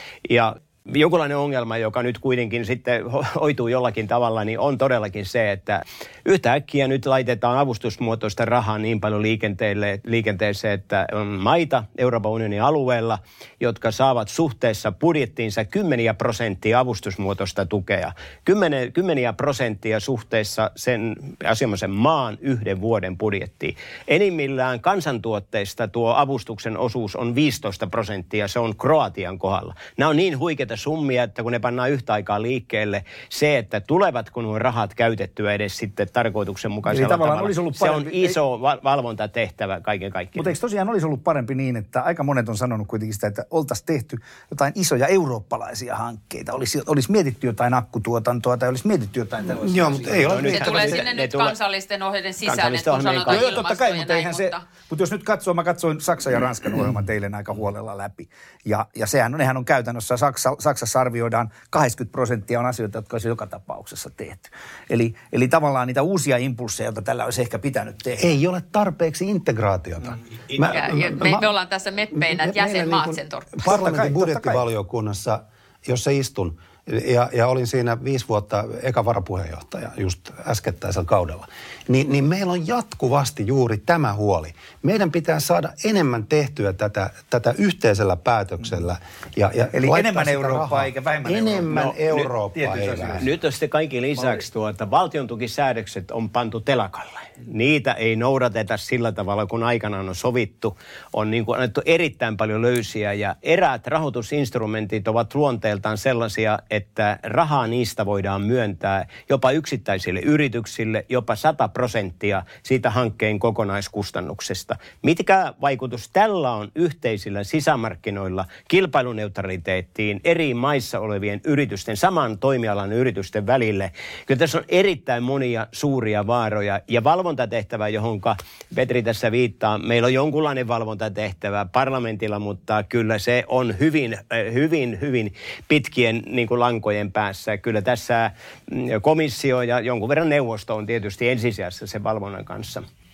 Ja Jonkunlainen ongelma, joka nyt kuitenkin sitten hoituu jollakin tavalla, niin on todellakin se, että yhtäkkiä nyt laitetaan avustusmuotoista rahaa niin paljon liikenteelle, liikenteeseen, että on maita Euroopan unionin alueella, jotka saavat suhteessa budjettiinsa kymmeniä prosenttia avustusmuotoista tukea. Kymmenen, kymmeniä prosenttia suhteessa sen asianomaisen maan yhden vuoden budjettiin. Enimmillään kansantuotteista tuo avustuksen osuus on 15 prosenttia, se on Kroatian kohdalla. Nämä on niin huikeita niitä summia, että kun ne pannaan yhtä aikaa liikkeelle, se, että tulevatko nuo rahat käytettyä edes sitten tarkoituksenmukaisella Eli tavalla, olisi ollut parempi, se on iso ei, valvontatehtävä kaiken kaikkiaan. Mutta eikö tosiaan olisi ollut parempi niin, että aika monet on sanonut kuitenkin sitä, että oltaisiin tehty jotain isoja eurooppalaisia hankkeita, olisi, olisi mietitty jotain akkutuotantoa tai olisi mietitty jotain tällaisia. Joo, mutta ei ole. Se tulee sinne nyt kansallisten ohjeiden sisään, että kun sanotaan Joo, totta kai, mutta eihän se, mutta jos nyt katsoo, mä katsoin Saksa ja Ranskan ohjelman teille aika huolella läpi. Ja, ja sehän on, nehän on käytännössä Saksa, Saksassa arvioidaan 80 prosenttia on asioita, jotka olisi joka tapauksessa tehty. Eli, eli tavallaan niitä uusia impulseja, joita tällä olisi ehkä pitänyt tehdä. Ei ole tarpeeksi integraatiota. Mm. Mä, ja, ja, me, mä, me ollaan tässä meppeinä, että jäsenmaat niin sen torppasivat. Parlamentin budjettivaliokunnassa, jossa istun, ja, ja olin siinä viisi vuotta eka varapuheenjohtaja just äskettäisellä kaudella. Ni, niin meillä on jatkuvasti juuri tämä huoli. Meidän pitää saada enemmän tehtyä tätä, tätä yhteisellä päätöksellä. Ja, ja Eli enemmän Eurooppaa rahaa. eikä vähemmän Enemmän no, Eurooppaa. Nyt, nyt on sitten kaikki lisäksi tuota, valtion tukisäädökset on pantu telakalle. Niitä ei noudateta sillä tavalla, kun aikanaan on sovittu. On niin kuin annettu erittäin paljon löysiä ja eräät rahoitusinstrumentit ovat luonteeltaan sellaisia, että rahaa niistä voidaan myöntää jopa yksittäisille yrityksille, jopa 100 prosenttia siitä hankkeen kokonaiskustannuksesta. Mitkä vaikutus tällä on yhteisillä sisämarkkinoilla kilpailuneutraliteettiin eri maissa olevien yritysten, saman toimialan yritysten välille? Kyllä tässä on erittäin monia suuria vaaroja ja valvontatehtävä, johon Petri tässä viittaa. Meillä on jonkunlainen valvontatehtävä parlamentilla, mutta kyllä se on hyvin, hyvin, hyvin pitkien niin kuin lankojen päässä. Kyllä tässä mm, komissio ja jonkun verran neuvosto on tietysti ensisijassa sen valvonnan kanssa.